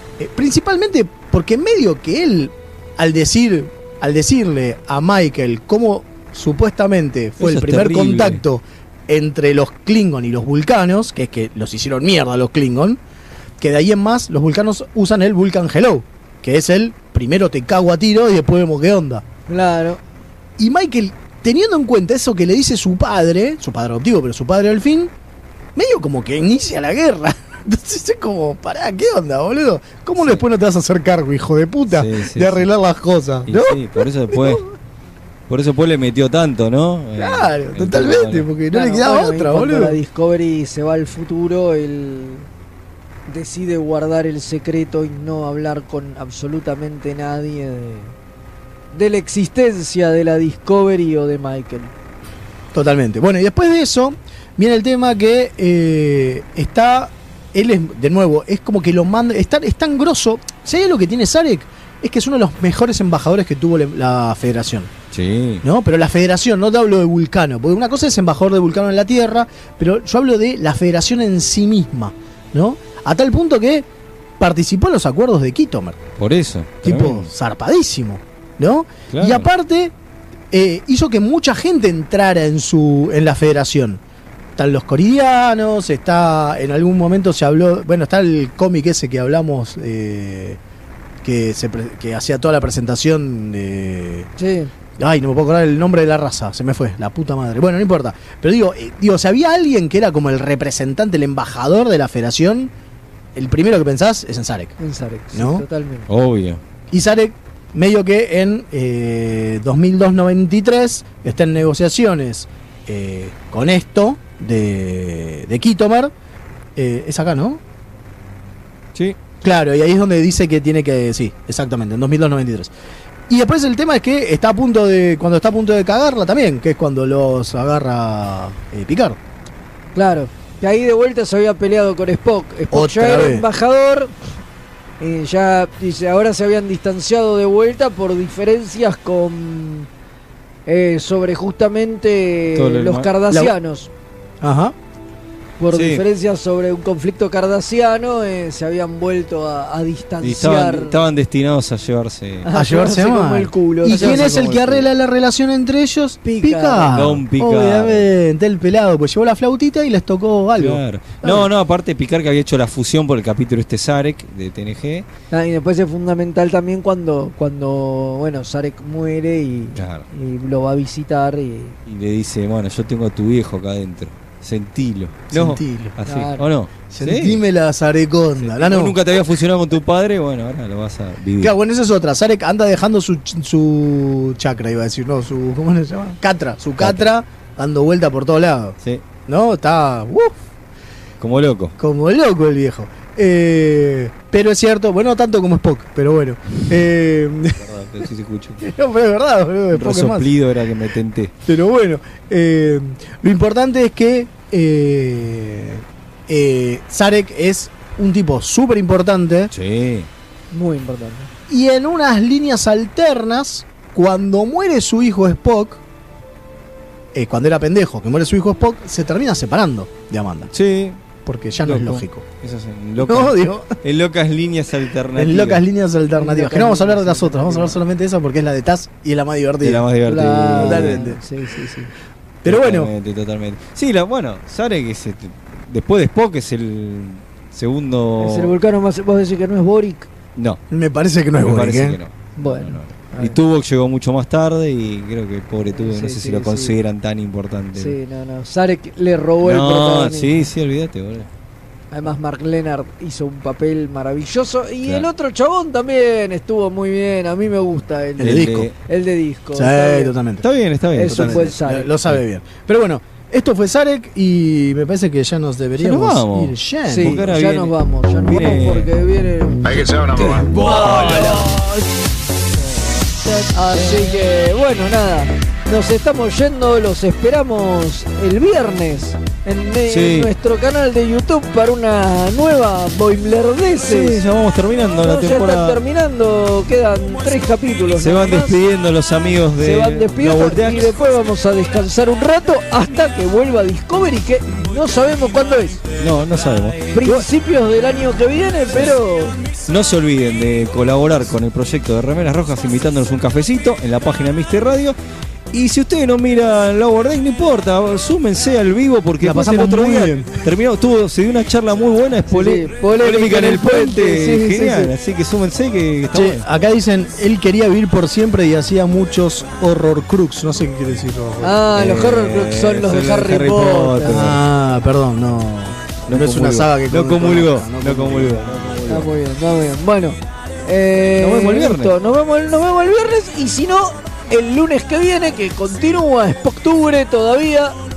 Eh, principalmente porque medio que él, al decir, al decirle a Michael cómo supuestamente Eso fue el es primer terrible. contacto entre los Klingon y los vulcanos, que es que los hicieron mierda los Klingon, que de ahí en más los vulcanos usan el Vulcan Hello, que es el primero te cago a tiro y después vemos qué onda. Claro. Y Michael, teniendo en cuenta eso que le dice su padre, su padre adoptivo, pero su padre al fin, medio como que inicia la guerra. Entonces es como, pará, ¿qué onda, boludo? ¿Cómo después no te vas a hacer cargo, hijo de puta, Sí, sí, de arreglar las cosas? Y ¿No? sí, por eso después. Por eso después le metió tanto, ¿no? Eh, Claro, el totalmente, tema, porque no le Claro, quedaba bueno, y otra, cuando boludo. La Discovery se va al futuro, él decide guardar el secreto y no hablar con absolutamente nadie de, de la existencia de la Discovery o de Michael. Totalmente. Bueno, y después de eso, viene el tema que eh, está. Él es, de nuevo, es como que lo manda. Es tan, es tan grosso. ¿Sabes lo que tiene Sarek? Es que es uno de los mejores embajadores que tuvo la- la federación. Sí. ¿no? Pero la federación, no te hablo de Vulcano, porque una cosa es embajador de Vulcano en la Tierra, pero yo hablo de la federación en sí misma, ¿no? A tal punto que participó en los acuerdos de Kitomer, Por eso. tipo tremendo. zarpadísimo, ¿no? Claro. Y aparte, eh, hizo que mucha gente entrara en, su, en la federación. Están los coridianos, está, en algún momento se habló, bueno, está el cómic ese que hablamos, eh, que, se pre- que hacía toda la presentación de... Sí. Ay, no me puedo acordar el nombre de la raza, se me fue, la puta madre. Bueno, no importa. Pero digo, eh, digo, si había alguien que era como el representante, el embajador de la federación, el primero que pensás es en Sarek. En Sarek, sí, ¿No? totalmente. Obvio. Y Sarek, medio que en eh, 2002-93, está en negociaciones eh, con esto de, de Kitomer. Eh, es acá, ¿no? Sí. Claro, y ahí es donde dice que tiene que. Sí, exactamente, en 2002-93. Y después el tema es que está a punto de. Cuando está a punto de cagarla también, que es cuando los agarra eh, Picard. Claro. Y ahí de vuelta se había peleado con Spock. Spock ya Otra era vez. embajador. eh, ya dice, ahora se habían distanciado de vuelta por diferencias con eh, sobre justamente Todo el los ma- cardasianos. Ajá. por Sí. diferencias sobre un conflicto cardasiano, eh, se habían vuelto a, a Y distanciar. estaban, estaban destinados a llevarse. A llevarse como mal. el culo. ¿Y A quién llevarse es el como este. que el culo. arregla la relación entre ellos? Picard. Don Picard. Obviamente, el pelado, pues llevó la flautita y les tocó algo. Claro. No, no, aparte Picar que había hecho la fusión por el capítulo este Zarek de TNG. Ah, y después es fundamental también cuando, cuando bueno, Sarek muere y, Claro. y lo va a visitar y Y le dice, bueno, yo tengo a tu viejo acá adentro. Sentilo. Sentilo. Así. Claro. ¿O no? Ah, ¿Sí? Sentime la zareconda. La Vos no. nunca te había fusionado con tu padre, bueno, ahora lo vas a vivir. Claro, bueno, esa es otra. Sarek anda dejando su, ch- su chakra, iba a decir, no, su. ¿Cómo se llama? Catra, su catra, dando vuelta por todos lados. Sí. ¿No? Está. ¡uf! Como loco. Como loco el viejo. Eh, pero es cierto, bueno, tanto como Spock, pero bueno. Eh, Perdón, pero sí se escucha. no, pero es verdad, boludo, Un Spock es más. resoplido era que me tenté. Pero bueno, eh, lo importante es que eh, eh, Zarek es un tipo súper importante. Sí. Muy importante. Y en unas líneas alternas, cuando muere su hijo Spock, eh, cuando era pendejo, que muere su hijo Spock, se termina separando de Amanda. Sí. Porque ya no es Loco. lógico. Eso es en locas, No, digo. en locas líneas alternativas. En locas líneas alternativas. Que no vamos a hablar de las otras, vamos a hablar alternativas. solamente de esa porque es la de Taz y es la más divertida. Es la más divertida. Claro, Totalmente. Sí, sí, sí. Pero bueno. Totalmente, totalmente. Sí, la, bueno, Sarek es este- después de Spock es el segundo. Es el volcán más. Vos decís que no es Boric. No. Me parece que no es Me Boric, parece ¿eh? que no. Bueno. Y Tuvok llegó mucho más tarde y creo que el pobre Tuvok, Sí, no sé sí, si lo sí. consideran tan importante. Sí, no, no. Zarek le robó el No, protagonismo. sí, sí, olvídate, boludo. Además, Mark Leonard hizo un papel maravilloso. Y Claro. el otro chabón también estuvo muy bien. A mí me gusta el, El de disco. El de disco. Sí, está bien. totalmente. Está bien, está bien. Eso totalmente. fue el Zarek. Lo, lo sabe bien. Pero bueno, esto fue Zarek y me parece que ya nos deberíamos vamos. ir yendo. Sí, Porque ahora ya viene- nos vamos. Ya nos viene- vamos porque viene. Hay que ser una boba. Así que, bueno, nada. Nos estamos yendo. Los esperamos el viernes en, eh, Sí. nuestro canal de YouTube para una nueva Sí, Boimlerdeces. ya vamos terminando No, ya la están temporada. terminando, quedan tres capítulos. Se nada van más. despidiendo los amigos de Se van despidiendo Lower Decks. y después vamos a descansar un rato hasta que vuelva Discovery, que no sabemos cuándo es. No, no sabemos. Principios del año que viene, pero No se olviden de colaborar con el proyecto de Remeras Rojas invitándonos un cafecito en la página Mister Radio. Y si ustedes no miran Lower Deck, no importa, súmense al vivo porque La después el pasamos otro muy día bien. terminó, tuvo, se dio una charla muy buena, es pole- sí, polémica, en el puente, sí, sí, genial, sí. así que súmense que está Che, bueno. acá dicen, él quería vivir por siempre y hacía muchos horror crux. No sé qué quiere decir horror crux. Ah, los Eh, horror crux son los de Harry, Potter. Ah, perdón, no. No, es una comulgó, saga que no comulgó, no comulgó. Está muy bien, está muy bien. Bueno, eh, Nos vemos el viernes. listo, nos, vemos, nos vemos el viernes y si no, el lunes que viene, que continúa, es octubre todavía.